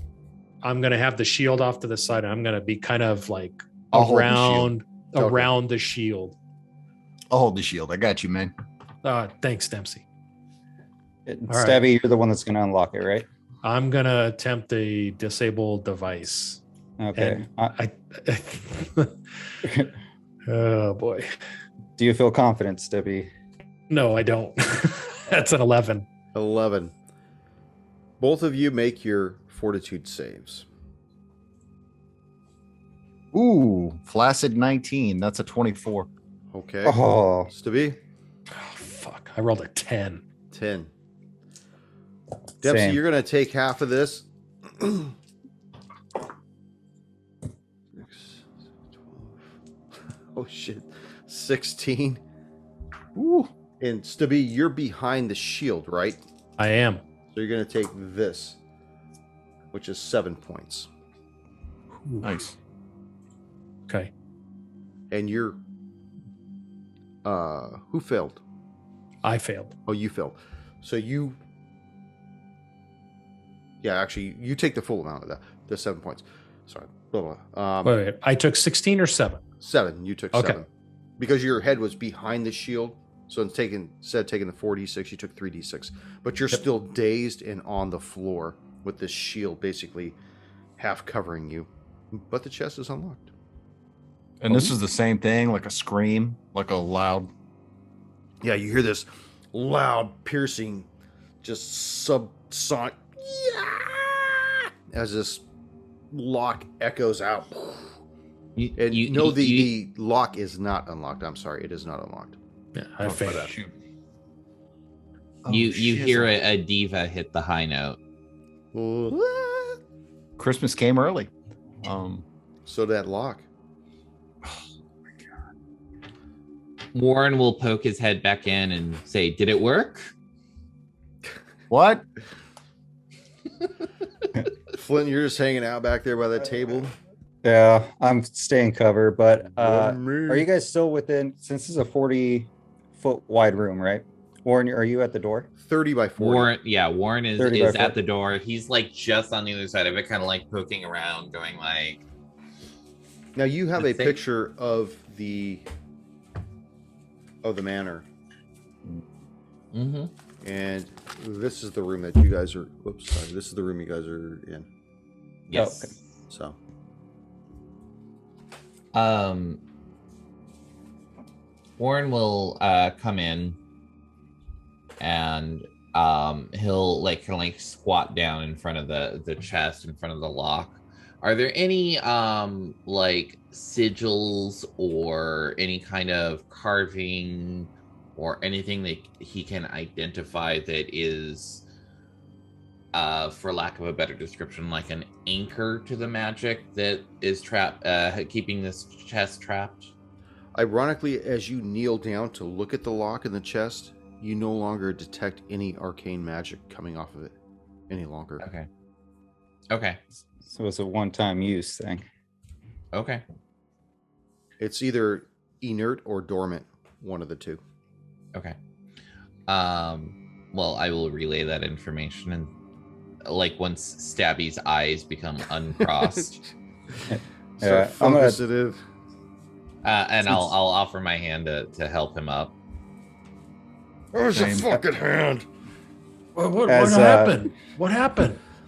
I'm gonna have the shield off to the side. And I'm gonna be kind of like I'll hold the around Okay. around the shield. I'll hold the shield. I got you, man. Uh, thanks, Dempsey. It- All right. Stabby, you're the one that's going to unlock it, right? I'm gonna attempt a disable device. Okay. Uh, I, oh boy, do you feel confident, Stabby? no, I don't. That's an eleven. Eleven. Both of you make your fortitude saves. Ooh, flaccid 19. That's a 24. Okay. Oh, Stibby, Oh, fuck! I rolled a ten. ten. Dempsey, Same. you're going to take half of this. Six, 12. Oh shit. 16. Ooh. And Stubby, you're behind the shield, right? I am. So you're going to take this, which is seven points. Nice. Okay. And you're. Uh, who failed? I failed. Oh, you failed. So you. Yeah, actually, you take the full amount of that. The seven points. Sorry. Blah, blah. Um, Wait, wait, I took sixteen or seven. Seven. You took Okay. seven. Because your head was behind the shield. So it's taken, instead of taking the 4d6, you took 3d6. But you're Yep. still dazed and on the floor with this shield basically half covering you. But the chest is unlocked. And this is the same thing, like a scream, like a loud. Yeah, you hear this loud, piercing, just subsonic. Yeah! As this lock echoes out. You, And you no, you- the, you- the lock is not unlocked. I'm sorry, it is not unlocked. Yeah, I Oh, failed. shoot. you, Oh, you shizzle. hear a, a diva hit the high note. Christmas came early. Um, So that lock. Warren will poke his head back in and say, "Did it work?" what? Flint, you're just hanging out back there by that table. yeah, I'm staying cover, but uh, Are are you guys still within? Since this is a 40 foot wide room, right? Warren, are you at the door? 30 by 40. Warren, yeah, Warren is is at the door. He's like just on the other side of it, kind of like poking around, going like, Now you have a Let's picture of the of the manor, mm-hmm. And this is the room that you guys are. Whoops, sorry. This is the room you guys are in. yes. okay. So Um, Warren will uh come in, and um he'll like kind of like squat down in front of the the chest in front of the lock. Are there any um like sigils or any kind of carving or anything that he can identify that is uh for lack of a better description like an anchor to the magic that is trapped uh keeping this chest trapped Ironically, as you kneel down to look at the lock in the chest, you no longer detect any arcane magic coming off of it any longer. okay okay So it's a one-time use thing. okay It's either inert or dormant, one of the two. Okay um well i will relay that information and like once stabby's eyes become uncrossed so Yeah, I'm gonna- uh and i'll i'll offer my hand to to help him up Where's your Same. fucking hand? What, what, As, what uh, happened? What happened?